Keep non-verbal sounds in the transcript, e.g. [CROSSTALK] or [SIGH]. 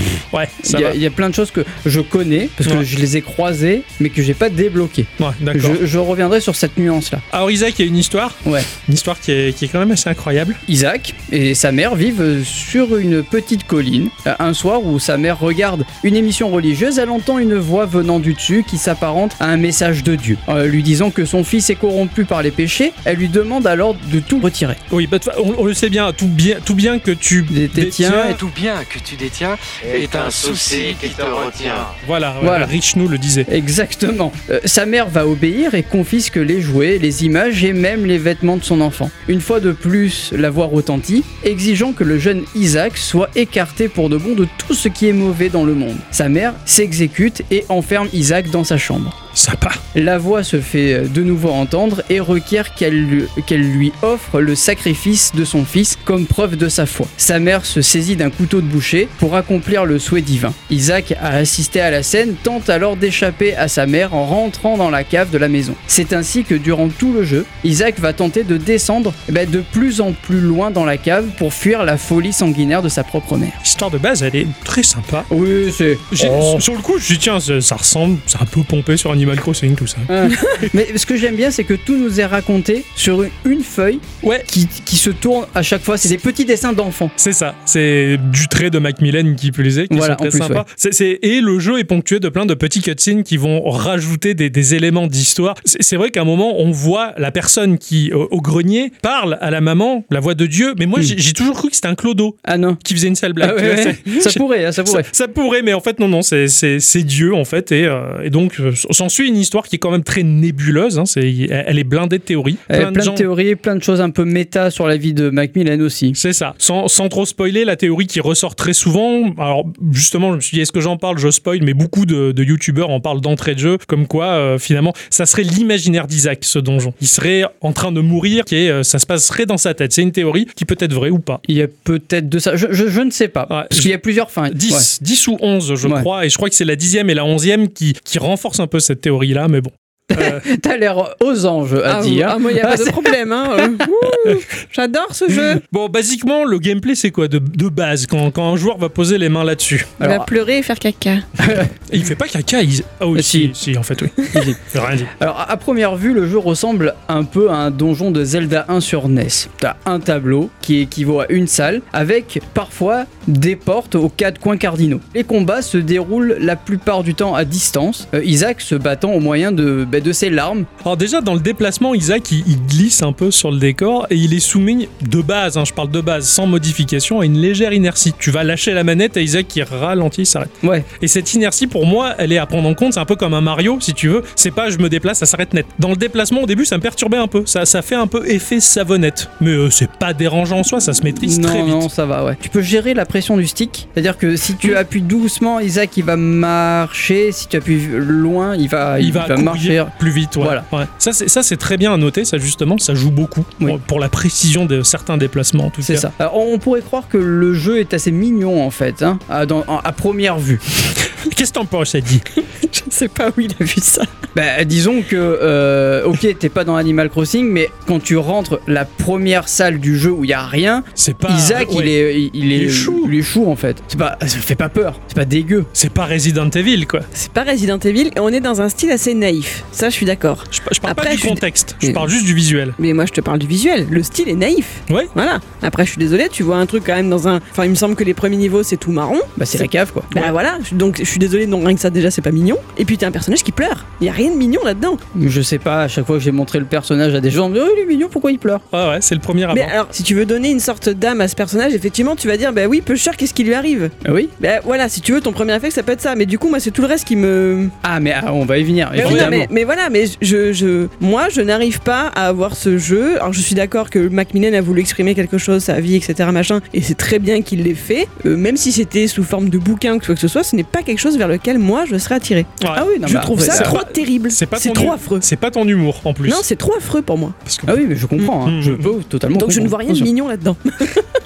Ouais, il ça y, va. a- il y a plein de choses que je connais, parce que Ouais. je les ai croisées, mais que j'ai pas débloquées. Ouais, d'accord. Je, je reviendrai sur cette nuance là. Alors, Isaac, il y a une histoire. Ouais. Une histoire qui est, qui est quand même assez incroyable. Isaac et sa mère vivent euh, sur une petite colline. Euh, Un soir où sa mère regarde une émission religieuse, elle entend une voix venant du dessus qui s'apparente à un message de Dieu, Euh, lui disant que son fils est corrompu par les péchés. Elle lui demande alors de tout retirer. Oui, bah, de toute fa- on, on le sait bien, tout bien, tout bien que tu Des- des tiens détiens et Tout bien que tu détiens est un souci qui te retient. Voilà, Voilà. Rich nous le disait. Exactement. Euh, sa mère va obéir et confisque les jouets, les images et même les vêtements de son enfant. Une fois de plus, la voix retentit, exigeant que le jeune Isaac soit écarté pour de bon de tout ce qui est mauvais dans le monde. Sa mère s'exécute et enferme Isaac dans sa chambre. Sympa. La voix se fait euh, de nouveau entendre et requiert qu'elle lui, qu'elle lui offre le sacrifice de son fils comme preuve de sa foi. Sa mère se saisit d'un couteau de boucher pour accomplir le souhait divin. Isaac a assisté à la scène, tente alors d'échapper à sa mère en rentrant dans la cave de la maison. C'est ainsi que durant tout le jeu, Isaac va tenter de descendre eh ben, de plus en plus loin dans la cave pour fuir la folie sanguinaire de sa propre mère. L'histoire de base, elle est très sympa. Oui, c'est... J'ai- Oh. Sur le coup, je dis tiens, ça, ça ressemble, c'est un peu pompé sur Animal Crossing tout ça. Mais ce que j'aime bien, c'est que tout nous est raconté sur une- une feuille Ouais. qui, qui se tourne à chaque fois. C'est des petits dessins d'enfants. C'est ça, c'est du trait de Macmillan qui plus est, qui Voilà, sont très en plus, sympas. ouais. C'est- c'est- et le jeu est ponctué de plein de petits cutscenes qui vont rajouter des, des éléments d'histoire. C'est c'est vrai qu'à un moment, on voit la personne qui, au, au grenier, parle à la maman, la voix de Dieu, mais moi, Hmm. j'ai j'ai toujours cru que c'était un clodo Ah non. qui faisait une sale blague. Ah Tu vois, ouais, c'est- [LAUGHS] Ça pourrait, hein, [LAUGHS] ça Ça, pourrait. ça pourrait, mais en fait, non, non, c'est- c'est c'est Dieu, en fait. Et, euh, et donc, euh, s'ensuit une histoire qui est quand même très nébuleuse. hein, c'est- elle elle est blindée de théories. Eh, plein, gens- de théories, plein de choses un peu méta sur la vie de Macmillan aussi. C'est ça. Sans, sans trop spoiler, la théorie qui ressort très souvent, alors justement, je me suis dit, est-ce que j'en parle Je spoil, mais beaucoup de, de youtubeurs en parlent d'entrée de jeu, comme quoi, euh, finalement, ça serait l'imaginaire d'Isaac, ce donjon. Il serait en train de mourir et euh, ça se passerait dans sa tête. C'est une théorie qui peut être vraie ou pas. Il y a peut-être de ça. Je, je- je ne sais pas. Ouais, parce qu'il y a plusieurs fins. 10, Ouais. 10 ou 11, je Ouais. crois, et je crois que c'est la dixième et la onzième qui, qui renforcent un peu cette théorie-là, mais bon. Euh, T'as l'air aux anges à ah, dire. ah, moi, il a [LAUGHS] pas de problème. hein. Euh, ouh, J'adore ce jeu. Mmh. bon, basiquement, le gameplay, c'est quoi de, de base quand, quand un joueur va poser les mains là-dessus Il va Alors- pleurer et faire caca. Et Il fait pas caca, il... Ah oui, si, Bah, Si. si, en fait, [LAUGHS] oui. Rien dit. Alors, à à première vue, le jeu ressemble un peu à un donjon de Zelda 1 sur NES. T'as un tableau qui équivaut à une salle, avec parfois des portes aux quatre coins cardinaux. Les combats se déroulent la plupart du temps à distance, euh, Isaac se battant au moyen de, bah, bah, de ses larmes. Alors déjà dans le déplacement, Isaac il, il glisse un peu sur le décor et il est soumis de base, hein, je parle de base, sans modification, à une légère inertie. Tu vas lâcher la manette à Isaac qui ralentit, il s'arrête. Ouais. Et cette inertie pour moi, elle est à prendre en compte. C'est un peu comme un Mario, si tu veux. C'est pas je me déplace, ça s'arrête net. Dans le déplacement au début, ça me perturbait un peu. Ça, ça fait un peu effet savonnette. Mais euh, c'est pas dérangeant en soi, ça se maîtrise non, très vite. non, ça va, ouais. Tu peux gérer la pression du stick, c'est-à-dire que si tu appuies doucement, Isaac il va marcher, si tu appuies loin, il va, il, va, courir marcher. plus vite. ouais. Voilà. Ouais. Ça, c'est, ça, c'est très bien à noter. Ça, justement, ça joue beaucoup Oui. pour, pour la précision de certains déplacements, en tout C'est cas. ça. Alors, on on pourrait croire que le jeu est assez mignon en fait, hein, à, dans- à première vue. Qu'est-ce que t'en penses, ça dit Je ne sais pas où il a vu ça. Bah, disons que, euh, ok, t'es pas dans Animal Crossing, mais quand tu rentres la première salle du jeu où il y a rien, C'est pas. Isaac, ouais. il, est, il, il est, Il est chou. il est chou, en fait. C'est pas, ça fait pas peur, c'est pas dégueu. C'est pas Resident Evil, quoi. C'est pas Resident Evil et on est dans un style assez naïf. Ça, je suis d'accord. Je, je parle Après, pas je du suis- contexte, je Mais- parle juste du visuel. Mais moi, je te parle du visuel. Le style est naïf. Ouais. Voilà. Après, je suis désolée, tu vois un truc quand même dans un. Enfin, il me semble que les premiers niveaux, c'est tout marron. Bah, c'est la cave, quoi. Bah voilà. je- Donc, je suis désolée, non, rien que ça, déjà, c'est pas mignon. Et puis, t'as un personnage qui pleure. Il y a rien de mignon là-dedans. Je sais pas, à chaque fois que j'ai montré le personnage à des gens, oh, il est mignon, pourquoi il pleure Ouais, ouais, c'est le Ah premier Mais abord. alors, si tu veux donner une sorte d'âme à ce personnage, effectivement, tu vas dire, bah oui, Pusher, qu'est-ce qui lui arrive Ah oui Bah voilà, si tu veux, ton premier affect, ça peut être ça. Mais du coup, moi, c'est tout le reste qui me. Ah, mais ah, on va y venir, Mais, oui, évidemment. mais, mais voilà, mais je, je, moi, je n'arrive pas à avoir ce jeu. Alors, je suis d'accord que Macmillan a voulu exprimer quelque chose, sa vie, etc., machin, et c'est très bien qu'il l'ait fait. Euh, même si c'était sous forme de bouquin ou quoi que ce soit, ce n'est pas quelque chose vers lequel moi je serais attiré. Ouais. Ah oui, non, je bah, trouve après, ça c'est ah, trop pas- terrible. c'est pas C'est ton trop humour. affreux. C'est pas ton humour en plus. Non, c'est trop affreux pour moi. Parce que- Ah oui, mais je comprends, hein, Mm. je peux totalement Donc, je ne vois comprendre, rien bien de sûr. mignon là-dedans.